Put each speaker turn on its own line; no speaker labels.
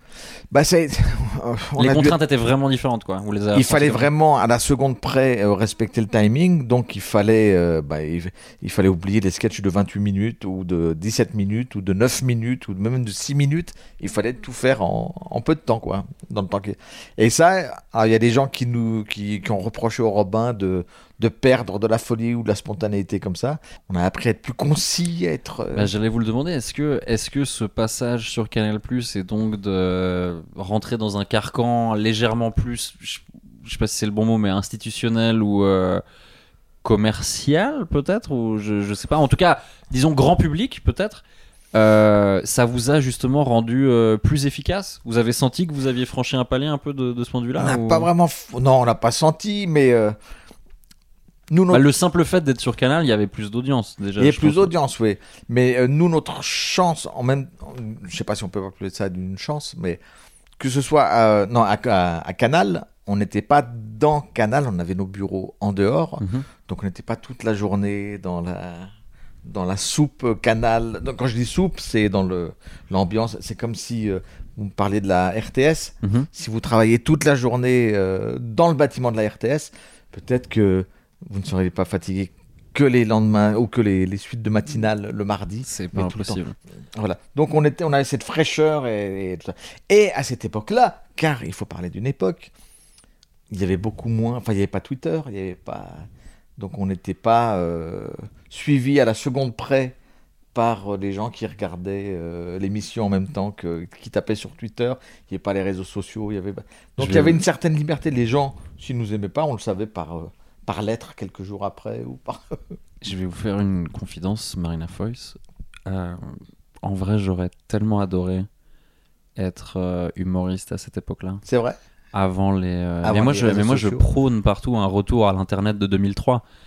Bah, c'est-
Les
dû-
contraintes étaient vraiment différentes, quoi. Vous les avez
il fallait vraiment à la seconde près euh, respecter le timing, donc il fallait, euh, bah, il, il fallait oublier les sketchs de 28 minutes ou de 17 minutes ou de 9 minutes ou même de 6 minutes. Il fallait tout faire en, en peu de temps, quoi. Dans le temps qui- Et ça, alors, il y a des gens qui nous, qui, qui ont reproché au Robin de, de perdre de la folie ou de la spontanéité comme ça. On a appris à être plus concis, à être. euh,
Bah, J'allais vous le demander, est-ce que, est que ce passage sur Canal Plus est donc de rentrer dans un carcan légèrement plus, je, je sais pas si c'est le bon mot, mais institutionnel ou euh, commercial peut-être ou je, je sais pas. En tout cas, disons grand public peut-être. euh, ça vous a justement rendu euh, plus efficace? Vous avez senti que vous aviez franchi un palier un peu de, de ce point de
on
vue-là
n'a
ou-
pas vraiment. f- Non, on n'a pas senti, mais. euh, nous,
Bah, Le simple fait d'être sur Canal, il y avait plus d'audience déjà.
Il y a
je
plus d'audience, oui. Mais euh, nous, notre chance, en même je sais pas si on peut appeler ça d'une chance, mais que ce soit à, non, à, à- à Canal, on n'était pas dans Canal, on avait nos bureaux en dehors,
Mhm.
donc on n'était pas toute la journée dans la dans la soupe Canal. Donc, quand je dis soupe, c'est dans le l'ambiance. C'est comme si euh, vous me parlez de la RTS.
Mhm.
Si vous travaillez toute la journée euh, dans le bâtiment de la RTS, peut-être que vous ne serez pas fatigué que les lendemains ou que les, les suites de matinale le mardi.
C'est pas
tout le temps.
impossible.
Voilà. Donc on était, on avait cette fraîcheur et, et tout ça. Et à cette époque-là, car il faut parler d'une époque, il y avait beaucoup moins. Enfin, il n'y avait pas Twitter, il y avait pas. Donc on n'était pas euh, suivi à la seconde près par euh, les gens qui regardaient euh, l'émission en même temps que qui tapaient sur Twitter. Il n'y avait pas les réseaux sociaux. Il y avait. Donc il y avait une certaine liberté. Les gens, s'ils nous aimaient pas, on le savait par euh, par lettre quelques jours après ou par.
Je vais vous faire une confidence, Marina Foïs. Euh, en vrai, j'aurais tellement adoré être euh, humoriste à cette époque-là.
C'est vrai?
Avant les. euh,
Avant
mais moi,
les
je,
réseaux
mais moi je
sociaux.
prône partout un retour à l'internet de 2003.